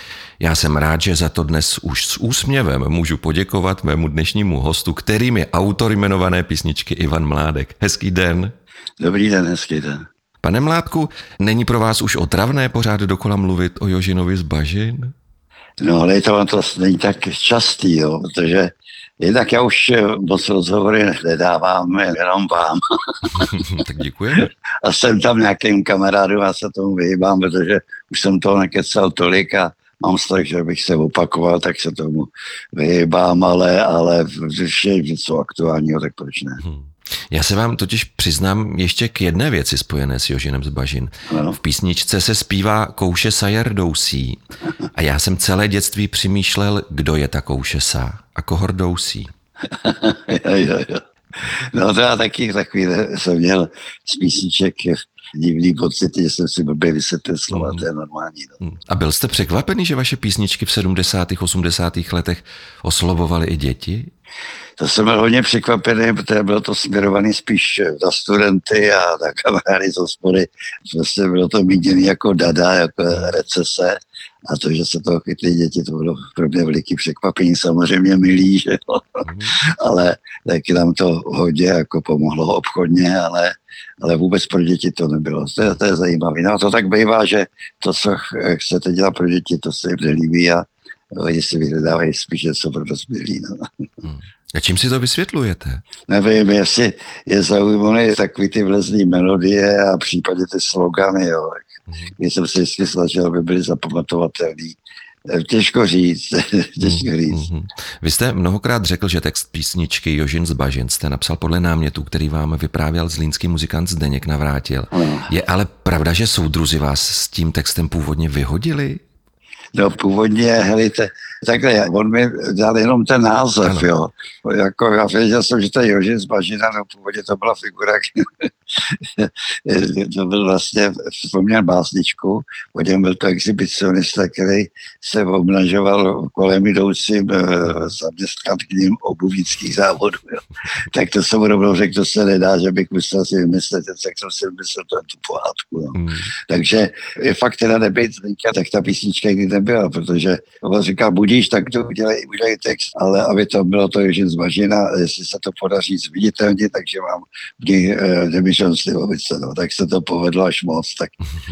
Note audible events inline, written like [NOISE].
Já jsem rád, že za to dnes už s úsměvem můžu poděkovat mému dnešnímu hostu, kterým je autor jmenované písničky Ivan Mládek. Hezký den. Dobrý den, hezký den. Pane Mládku, není pro vás už otravné pořád dokola mluvit o Jožinovi z Bažin? No ale to, to není tak častý, jo, protože jednak já už moc rozhovory nedávám, jenom vám. [LAUGHS] tak děkujeme. A jsem tam nějakým kamarádům a se tomu vyhýbám, protože už jsem toho nekecal tolik a mám strach, že bych se opakoval, tak se tomu vyhýbám, ale, ale když je něco aktuálního, tak proč ne? Hmm. Já se vám totiž přiznám ještě k jedné věci spojené s Jožinem z Bažin. Ano. V písničce se zpívá Kouše Sajerdousí a já jsem celé dětství přemýšlel, kdo je ta Koušesa a koho rdousí. [LAUGHS] jo, jo, jo. No to já taky takový jsem měl z písniček divný pocit, že jsem si blbě vysvětlil slova, mm. to je normální. No. Mm. A byl jste překvapený, že vaše písničky v 70. 80. letech oslovovaly i děti? To jsem byl hodně překvapený, protože bylo to směrované spíš na studenty a na kamarády z hospody. Vlastně bylo to míněné jako dada, jako recese. A to, že se to chytly děti, to bylo pro mě veliký překvapení, samozřejmě milý, že jo. Mm. ale taky nám to hodně jako pomohlo obchodně, ale, ale vůbec pro děti to nebylo. To je, to je zajímavé. No to tak bývá, že to, co chcete dělat pro děti, to se jim nelíbí a oni si vyhledávají spíš něco pro dospělí. No. Hmm. A čím si to vysvětlujete? Nevím, jestli je zaujímavé takový ty vlezný melodie a případně ty slogany, jo. Hmm. jsem si vždycky snažil, aby byly zapamatovatelný. Eh, těžko říct, [LAUGHS] těžko hmm, říct. Mm-hmm. Vy jste mnohokrát řekl, že text písničky Jožin z Bažin jste napsal podle námětu, který vám vyprávěl zlínský muzikant Zdeněk Navrátil. No. Je ale pravda, že soudruzi vás s tím textem původně vyhodili? No původně, helejte, takhle, on mi dal jenom ten název, ano. jo. Jako já věděl jsem, že to je Jožin z Bažina, no původně to byla figura, [LAUGHS] to byl vlastně, vzpomněl básničku, po něm byl to exhibicionista, který se obnažoval kolem jdoucím eh, zaměstnankyním obuvických závodů. Jo. Tak to jsem rovnou řekl, to se nedá, že bych musel si vymyslet, tak jsem si vymyslel to, tu pohádku. Jo. Hmm. Takže je fakt teda nebejt tak ta písnička nikdy nebyla, protože on říkal, budíš, tak to udělej, udělej text, ale aby to bylo to Ježin z Bažina, jestli se to podaří zviditelně, takže mám v nich eh, Demišon Slivovice, no, tak se to povedlo až moc, tak